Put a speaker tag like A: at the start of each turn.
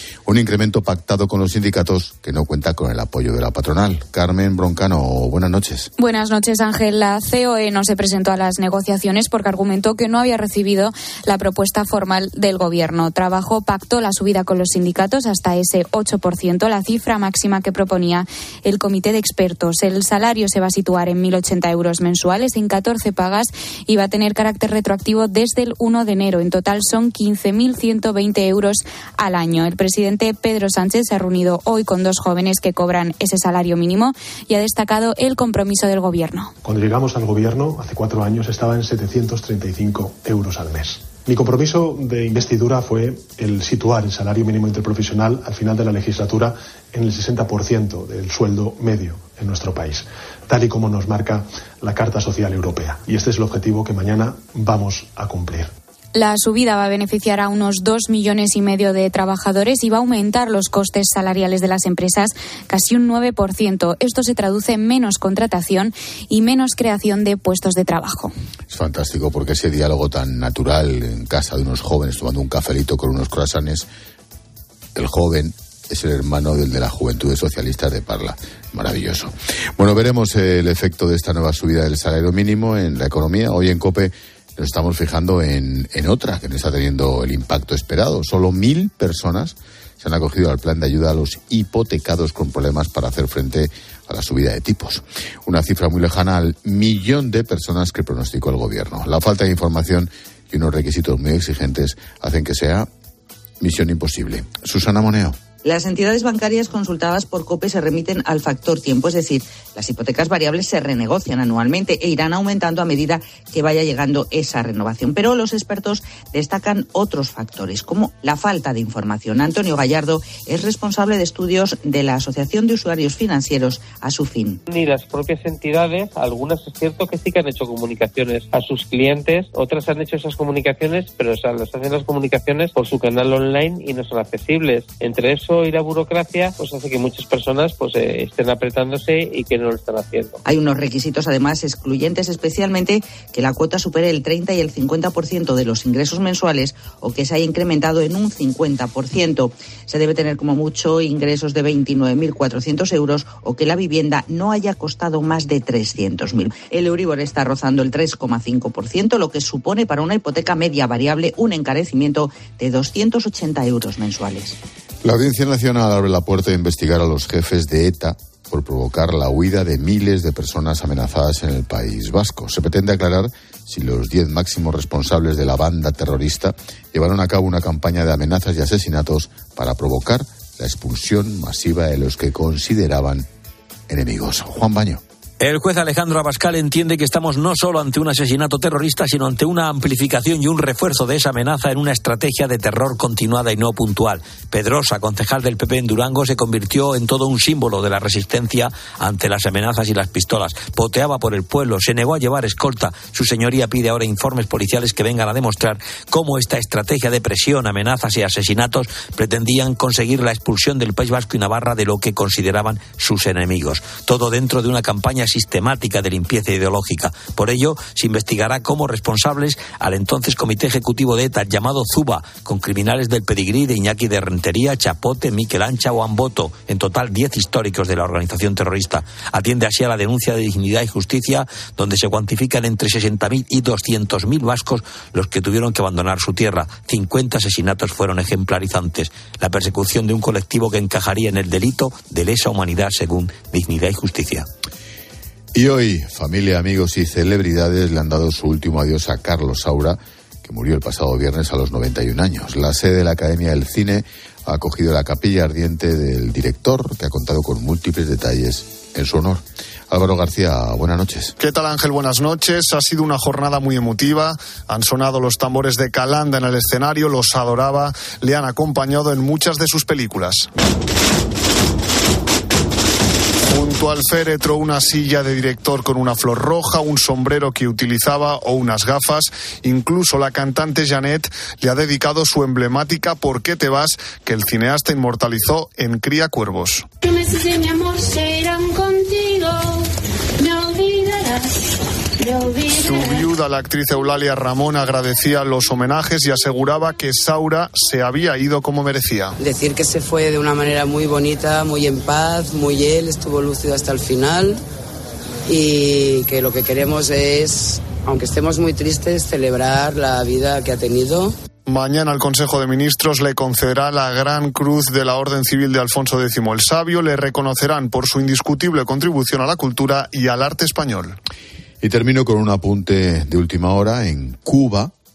A: un incremento pactado con los sindicatos que no cuenta con el apoyo de la patronal. Carmen Broncano, buenas noches.
B: Buenas noches, Ángel. La COE no se presentó a las negociaciones porque argumentó que no había recibido la propuesta formal del Gobierno. Trabajo pactó la subida con los sindicatos hasta ese 8%, la cifra máxima que proponía el comité de expertos. El salario se va a situar en 1.080 euros mensuales en 14 pagas y va a tener carácter retroactivo desde el 1 de enero. En total son 15.120 euros al año. El presidente Pedro Sánchez se ha reunido hoy con dos jóvenes que cobran ese salario mínimo y ha destacado el compromiso del Gobierno.
C: Cuando llegamos al Gobierno, hace cuatro años, estaba en 735 euros al mes. Mi compromiso de investidura fue el situar el salario mínimo interprofesional al final de la legislatura en el 60% del sueldo medio en nuestro país, tal y como nos marca la Carta Social Europea. Y este es el objetivo que mañana vamos a cumplir.
B: La subida va a beneficiar a unos dos millones y medio de trabajadores y va a aumentar los costes salariales de las empresas casi un 9%. Esto se traduce en menos contratación y menos creación de puestos de trabajo.
A: Es fantástico porque ese diálogo tan natural en casa de unos jóvenes tomando un cafelito con unos croissants, el joven es el hermano del de la Juventud Socialista de Parla. Maravilloso. Bueno, veremos el efecto de esta nueva subida del salario mínimo en la economía. Hoy en COPE nos estamos fijando en, en otra que no está teniendo el impacto esperado. Solo mil personas se han acogido al plan de ayuda a los hipotecados con problemas para hacer frente a la subida de tipos. Una cifra muy lejana al millón de personas que pronosticó el gobierno. La falta de información y unos requisitos muy exigentes hacen que sea misión imposible. Susana Moneo.
D: Las entidades bancarias consultadas por COPE se remiten al factor tiempo, es decir, las hipotecas variables se renegocian anualmente e irán aumentando a medida que vaya llegando esa renovación. Pero los expertos destacan otros factores, como la falta de información. Antonio Gallardo es responsable de estudios de la Asociación de Usuarios Financieros a su fin.
E: Ni las propias entidades, algunas es cierto que sí que han hecho comunicaciones a sus clientes, otras han hecho esas comunicaciones, pero o sea, las hacen las comunicaciones por su canal online y no son accesibles. Entre eso y la burocracia pues hace que muchas personas pues eh, estén apretándose y que no lo están haciendo.
D: Hay unos requisitos además excluyentes, especialmente que la cuota supere el 30 y el 50% de los ingresos mensuales o que se haya incrementado en un 50%. Se debe tener como mucho ingresos de 29.400 euros o que la vivienda no haya costado más de 300.000. El Euribor está rozando el 3,5%, lo que supone para una hipoteca media variable un encarecimiento de 280 euros mensuales.
A: La Audiencia Nacional abre la puerta a investigar a los jefes de ETA por provocar la huida de miles de personas amenazadas en el País Vasco. Se pretende aclarar si los diez máximos responsables de la banda terrorista llevaron a cabo una campaña de amenazas y asesinatos para provocar la expulsión masiva de los que consideraban enemigos. Juan Baño.
F: El juez Alejandro Abascal entiende que estamos no solo ante un asesinato terrorista, sino ante una amplificación y un refuerzo de esa amenaza en una estrategia de terror continuada y no puntual. Pedrosa, concejal del PP en Durango, se convirtió en todo un símbolo de la resistencia ante las amenazas y las pistolas. Poteaba por el pueblo, se negó a llevar escolta. Su señoría pide ahora informes policiales que vengan a demostrar cómo esta estrategia de presión, amenazas y asesinatos pretendían conseguir la expulsión del País Vasco y Navarra de lo que consideraban sus enemigos. Todo dentro de una campaña sistemática de limpieza ideológica. Por ello, se investigará como responsables al entonces Comité Ejecutivo de ETA llamado Zuba, con criminales del pedigrí de Iñaki de Rentería, Chapote, Miquel Ancha o Amboto, en total 10 históricos de la organización terrorista. Atiende así a la denuncia de dignidad y justicia, donde se cuantifican entre 60.000 y 200.000 vascos los que tuvieron que abandonar su tierra. 50 asesinatos fueron ejemplarizantes. La persecución de un colectivo que encajaría en el delito de lesa humanidad según dignidad y justicia.
A: Y hoy, familia, amigos y celebridades le han dado su último adiós a Carlos Saura, que murió el pasado viernes a los 91 años. La sede de la Academia del Cine ha acogido la capilla ardiente del director, que ha contado con múltiples detalles en su honor. Álvaro García, buenas noches.
G: ¿Qué tal Ángel? Buenas noches. Ha sido una jornada muy emotiva. Han sonado los tambores de Calanda en el escenario, los adoraba, le han acompañado en muchas de sus películas. Al féretro, una silla de director con una flor roja, un sombrero que utilizaba o unas gafas. Incluso la cantante Janet le ha dedicado su emblemática ¿Por qué te vas? que el cineasta inmortalizó en Cría Cuervos. Su viuda, la actriz Eulalia Ramón, agradecía los homenajes y aseguraba que Saura se había ido como merecía.
H: Decir que se fue de una manera muy bonita, muy en paz, muy él, estuvo lúcido hasta el final y que lo que queremos es, aunque estemos muy tristes, celebrar la vida que ha tenido.
G: Mañana el Consejo de Ministros le concederá la Gran Cruz de la Orden Civil de Alfonso X el Sabio. Le reconocerán por su indiscutible contribución a la cultura y al arte español.
A: Y termino con un apunte de última hora. En Cuba,